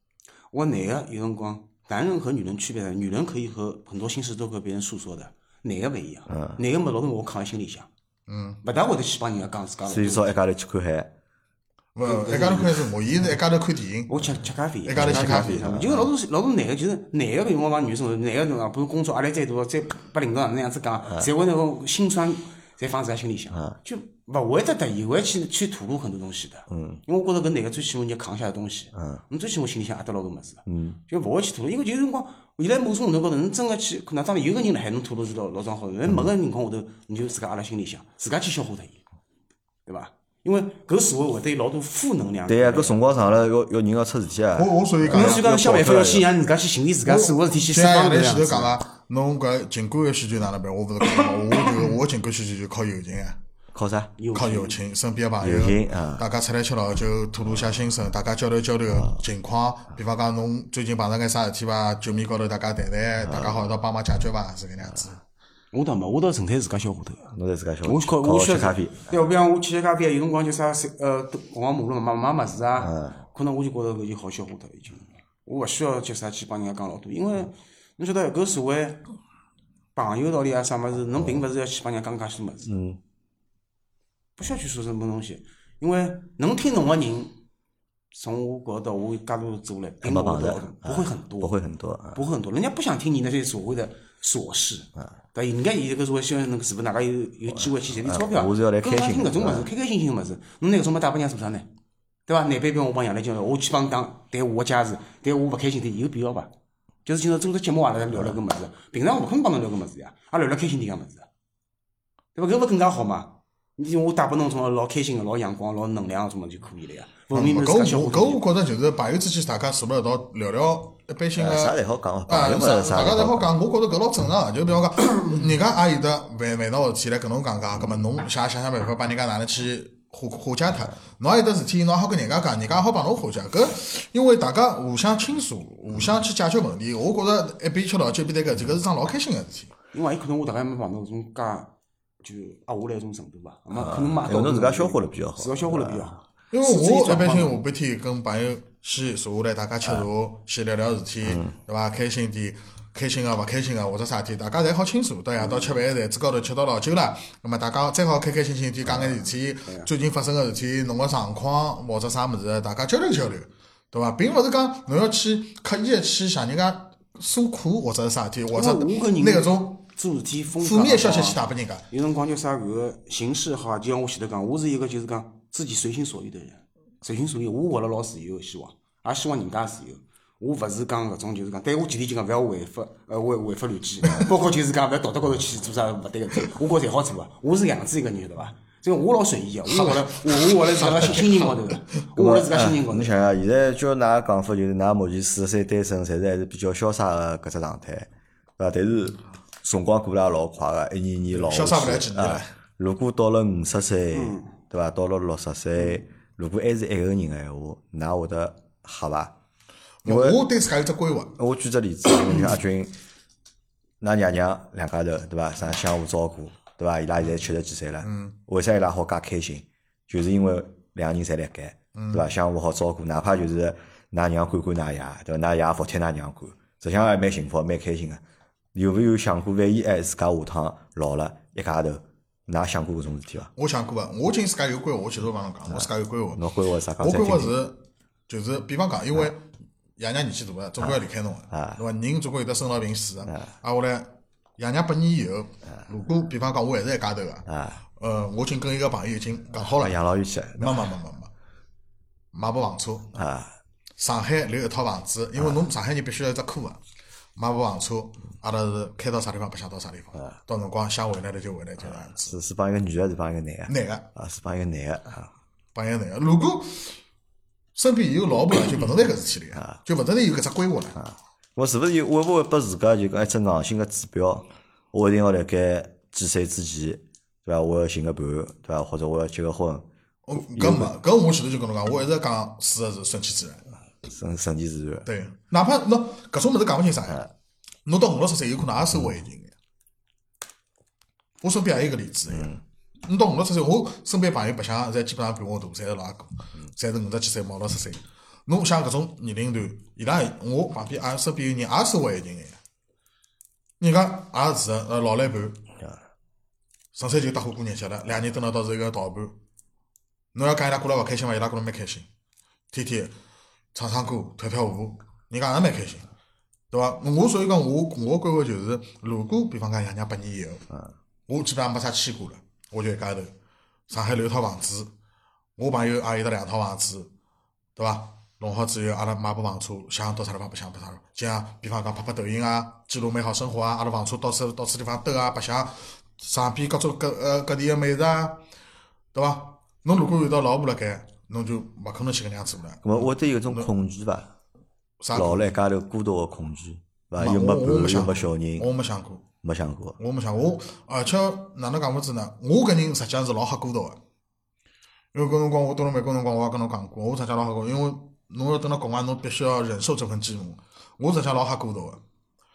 我男个有辰光，男人和女人区别在，女人可以和很多心事都和别人诉说的，男个勿一样，男个么老跟我扛在心里向，嗯，勿大会得去帮人家讲自家老所以多。说一家头去看海，勿，一家头看什么？伊是一家头看电影，我吃吃咖啡，一家头吃咖啡啥么就是老多老多男个，就是男个搿辰光帮女生，男个侬讲，比如工作压力再大，再拨领导哪能样子讲，侪会那种心酸，侪放自家心里向，就勿会得得意会去去吐露很多东西的。嗯，因为我觉着搿男个最喜欢人家扛下的东西。嗯，侬最喜欢心里向压得牢搿物事。嗯，就勿会去吐露，因为就是辰光，现在某种程度高头，侬真个去，可能当然有个人辣海，侬吐露是老老桩好，但没个情况下头，你就自家压辣心里向，自家去消化脱伊，对伐？因为搿社会会对老多负能量。对啊，搿辰光长了要要人要出事体啊哦我，我所以讲侬，是讲想办法要先让人家去寻理自家我自我事体去释像放杨澜搿样前头子。讲个，侬搿情感个需求哪能办？我勿是讲了嘛，我就我情感需求就靠友情呀。靠啥？有靠钱友情，身边个朋友情友啊，大家出来吃老酒，吐露下心声，大家交流交流情况。比方讲，侬最近碰着眼啥事体伐？酒面高头大家谈谈，大家好一道帮忙解决伐？是搿能样子。我倒没，我倒纯粹自家消化头。侬在自家消我靠，靠我需要吃咖啡。对，我比方我去吃咖啡，有辰光就啥，呃，逛逛马路嘛，买买物事啊，可能我就觉着搿就好消化脱已经。我勿需要叫啥去帮人家讲老多，因为侬晓得搿所谓朋友道理啊啥物事，侬并勿是要去帮人家讲介许多物事。嗯。不需要去说什么东西，因为能听侬个人，从我觉着到我加入之后来，并没不碰会着到不会很多，不会很多啊。不会很多，人家不想听你那些所谓的琐事，啊对，人家现在搿所谓希望能是不是大家有有机会去赚点钞票，我是要来搿开心想听搿种物的啊事，开开心心个物事，侬拿搿种物事带拨人家做啥呢？对伐？难办办我帮杨澜讲，我去帮讲谈我个家事，谈我勿开心点，有必要伐？就是今朝做只节目阿拉聊聊搿物事，平常我勿可能帮侬聊搿物事呀，阿拉聊聊开心点个物事，对伐？搿勿更加好嘛？你我带拨侬种老开心个、老阳光、老能量个种物事就可以了啊呀。勿明明自搿家消我化搿我掉觉着就是朋友之间大家坐辣一道聊聊一般性啊啥个。侪好讲，啊朋友，啥们大啥家侪好讲。讲，我觉着搿老正常。 就比方讲，人家也有得烦烦恼事体来跟侬讲讲，葛末侬想想想办法帮人家哪能去化化解脱。侬也有得事体，侬也好跟人家讲，人家也好帮侬化解。搿因为大家互相倾诉，互相去解决问题，我觉着一边吃老酒一边谈搿，这个是桩老开心个事体。因为也可能我大概没碰到搿种介就压下来搿种程度吧，没可能嘛。啊有侬自家消化了比较好自家消化了比较好。因为我一般性性下半天跟朋友先坐下来，大家吃茶，先聊聊事体，对伐？开心点，开心个、勿开心个，或者啥事体，大家侪好清楚。到夜到吃饭，台子高头吃到老酒了，那么大家再好开开心心点讲眼事体，最近发生个事体，侬个状况或者啥物事，大家交流交流，对伐？并勿是讲侬要去刻意地去向人家诉苦或者是啥事体，或者我个人拿搿种做事体风格负面消息好啊去带拨人家。有辰光叫啥搿个形式好啊，就像我前头讲，我是一个就是讲自己随心所欲的人，随心所欲，我活了老自由，希望也希望人家自由。我勿是讲搿种，就是讲，但我前提就讲勿要违法，呃，违违法乱纪， 包括就是讲勿要道德高头去做啥勿对个事体，我觉着侪好做啊。我是搿样子一个人，晓得伐？所以我老随意个，啊我活了，我我活了自家心心情高头的，我活了自家心情高头侬。想想，现在叫㑚讲法，就是㑚目前四十三单身，侪是还是比较潇洒个搿只状态，对伐？但是辰光过得也老快啊个，一年年老下潇洒不了去几年了嗯啊。如果到了五十岁，对伐？到了六十岁，如果还是一个人个闲话，㑚会得吓伐？因为我对自家有只规划。我举只例子，你像阿军，㑚爷娘两家头对伐？啥相互照顾对伐？伊拉现在七十几岁了，为啥伊拉好介开心？就是因为两个人侪辣盖，对伐？相互好照顾，哪怕就是㑚娘管管㑚爷，对伐？㑚爷服帖㑚娘管，实际上也蛮幸福，蛮开心个。有没有想过，万一哎自家下趟老了一家头，㑚想过搿种事体伐？我想过啊，我今自家有规划，我前头帮侬讲，我自家有规划。侬规划啥讲？我再规划听啊听是，就是比方讲，因为爷娘年纪大了，总归要离开侬啊个，对伐？人总归有得生老病死个。啊，我来爷娘拨你以后，如果比方讲我还是一家头个，啊，呃，我已经跟一个朋友已经讲好了，养老院去没没没没没，买部房车，啊，上海留一套房子，因为侬上海人必须要一只科个，买部房车，阿拉是开到啥地方白相到啥地方，啊到辰光想回来了就回来，就这样子。是是帮一个女个，是帮一个男个？男个啊，是帮一个男个啊，帮一个男个，如果身边有老婆了，就勿存在搿事体了，就勿存在有搿只规划了。我是勿是有会勿会拨自家就讲一只硬性个指标？我一定要辣盖几岁之前，对伐？我要寻个伴，对伐？或者我要结个婚，哦，搿没，搿我前头就跟侬讲，我一直讲事实是顺其自然。顺顺其自然。对，哪怕侬搿种物事讲勿清爽呀，侬到五六十岁有可能也收回一定的。我身边也有搿例子的呀。侬到五六十岁，我身边朋友白相，侪基本上比我大，侪是老阿哥，侪是五十几岁、五六十岁。侬像搿种年龄段，伊拉我旁边也身边有人也收回一定的呀。人家也是呃老来伴，上山就搭伙过日节了，两人蹲辣到是一个逃盘。侬要讲伊拉过来勿开心伐？伊拉过来蛮开心，天天唱唱歌、跳跳舞，人家也蛮开心，对伐？我所以讲，我我规划就是，如果比方讲爷娘八年以后，我基本上没啥牵挂了，我就一家头，上海留一套房子，我朋友也有得两套房子，对伐？弄好之后，阿拉买部房车，想到啥地方白相白相，就像比方讲拍拍抖音啊，记录美好生活啊，阿拉房车到处到处地方兜啊白相，尝遍各种各呃各地的美食啊，对伐？侬如果有到老婆辣盖，侬就勿可能去搿能样做了。咁么，会得有种恐惧伐？啥老了一家头孤独个恐惧，对伐？没又没我我伴，没又想没过小人，我没想过，没想过。我没想过。我而且哪能讲法子呢？我搿人实际上是老吓孤独个。因为搿辰光我到了美国辰光，我也跟侬讲过，我实际上老吓孤独，因为侬要蹲辣国外，侬必须要忍受这份寂寞。我实际上老吓孤独个，